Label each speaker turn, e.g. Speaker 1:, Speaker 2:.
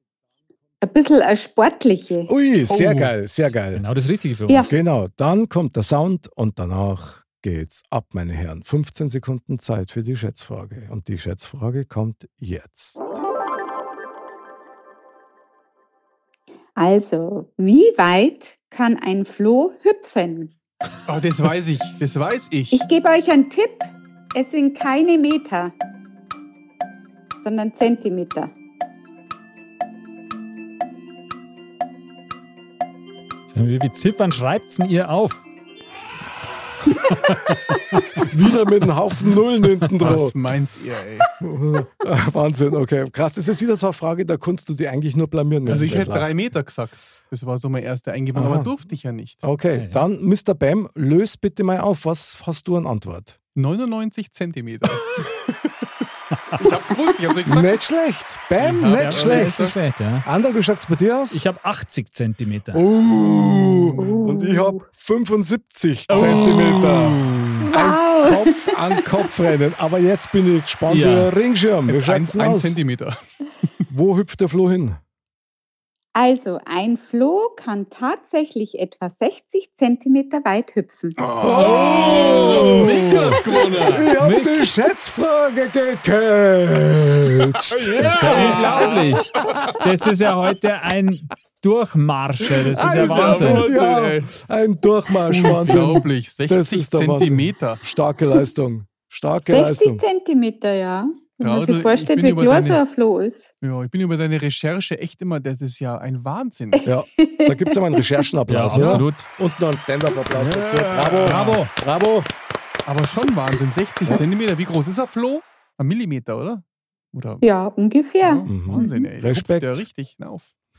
Speaker 1: Ein bisschen eine sportliche.
Speaker 2: Ui, sehr
Speaker 3: Oh.
Speaker 2: geil, sehr geil.
Speaker 4: Genau das Richtige für uns.
Speaker 1: Ja.
Speaker 2: Genau, dann kommt der Sound und danach geht's ab, meine Herren. 15 Sekunden Zeit für die Schätzfrage. Und die Schätzfrage kommt jetzt.
Speaker 1: Also, wie weit kann ein Floh hüpfen?
Speaker 3: Oh, das weiß ich. Das weiß ich.
Speaker 1: Ich gebe euch einen Tipp. Es sind keine Meter, sondern Zentimeter.
Speaker 4: Wie viele Ziffern schreibt's denn ihr auf?
Speaker 2: Wieder mit einem Haufen Nullen hinten drauf.
Speaker 3: Was meint ihr, ey?
Speaker 2: Ah, Wahnsinn, okay. Krass, das ist wieder so eine Frage, da kannst du die eigentlich nur blamieren. wenn's
Speaker 3: Also ich
Speaker 2: blöd
Speaker 3: hätte drei
Speaker 2: läuft.
Speaker 3: Meter gesagt. Das war so meine erste Eingebung,
Speaker 2: Aha.
Speaker 3: aber durfte ich ja nicht.
Speaker 2: Okay,
Speaker 4: Ja, ja.
Speaker 2: dann Mr. Bam, löst bitte mal auf. Was hast du an Antwort?
Speaker 3: 99 Zentimeter. ich hab's gewusst, ich hab's euch gesagt.
Speaker 2: Nicht schlecht. Bam,
Speaker 3: Ja,
Speaker 2: nicht
Speaker 3: ja,
Speaker 2: schlecht.
Speaker 4: Das ist schlecht, ja.
Speaker 2: Ander, wie schaut's bei dir aus?
Speaker 4: Ich habe 80 Zentimeter.
Speaker 2: oh, und ich habe 75
Speaker 3: Oh.
Speaker 2: Zentimeter.
Speaker 1: Wow!
Speaker 2: Kopf an Kopf rennen. Aber jetzt bin ich gespannt
Speaker 4: Ja.
Speaker 2: wie ein Ringschirm. Wie
Speaker 3: Jetzt
Speaker 2: schaut's
Speaker 3: ein,
Speaker 2: denn
Speaker 3: ein
Speaker 2: aus?
Speaker 3: Zentimeter.
Speaker 2: Wo hüpft der Flo hin?
Speaker 1: Also, ein Floh kann tatsächlich etwa 60 Zentimeter weit hüpfen.
Speaker 3: Oh, Mick hat gewonnen.
Speaker 2: Ich hab die Schätzfrage gecatcht.
Speaker 4: Das ist ja unglaublich. Das ist ja heute ein Durchmarscher. Das ist ja
Speaker 2: Also,
Speaker 4: Wahnsinn.
Speaker 3: Wahnsinn, ey.
Speaker 2: ja, ein Durchmarsch, Wahnsinn.
Speaker 3: Unglaublich,
Speaker 2: Das
Speaker 3: 60
Speaker 2: ist der Wahnsinn.
Speaker 3: Zentimeter.
Speaker 2: Starke Leistung. Starke
Speaker 1: 60
Speaker 2: Leistung.
Speaker 1: Zentimeter, ja. Wenn man
Speaker 3: Traudel,
Speaker 1: sich vorstellt,
Speaker 3: also ich bin über
Speaker 1: wie klar
Speaker 3: deine-
Speaker 1: so ein Floh ist.
Speaker 3: Ja, ich bin über deine Recherche echt immer, das ist ja ein Wahnsinn.
Speaker 2: Ja, da gibt es mal einen
Speaker 4: Ja,
Speaker 2: Recherchenapplaus, oder?
Speaker 4: absolut.
Speaker 2: Und noch einen Stand-Up-Applaus dazu.
Speaker 3: Ja.
Speaker 2: Bravo.
Speaker 4: Bravo.
Speaker 2: Bravo.
Speaker 3: Aber schon Wahnsinn, 60 Zentimeter. Wie groß ist er, Flo? Ein Millimeter, oder? Oder
Speaker 1: Ja, ungefähr.
Speaker 3: Wahnsinn, ey.
Speaker 2: Respekt.
Speaker 3: Respekt. Ja, richtig auf.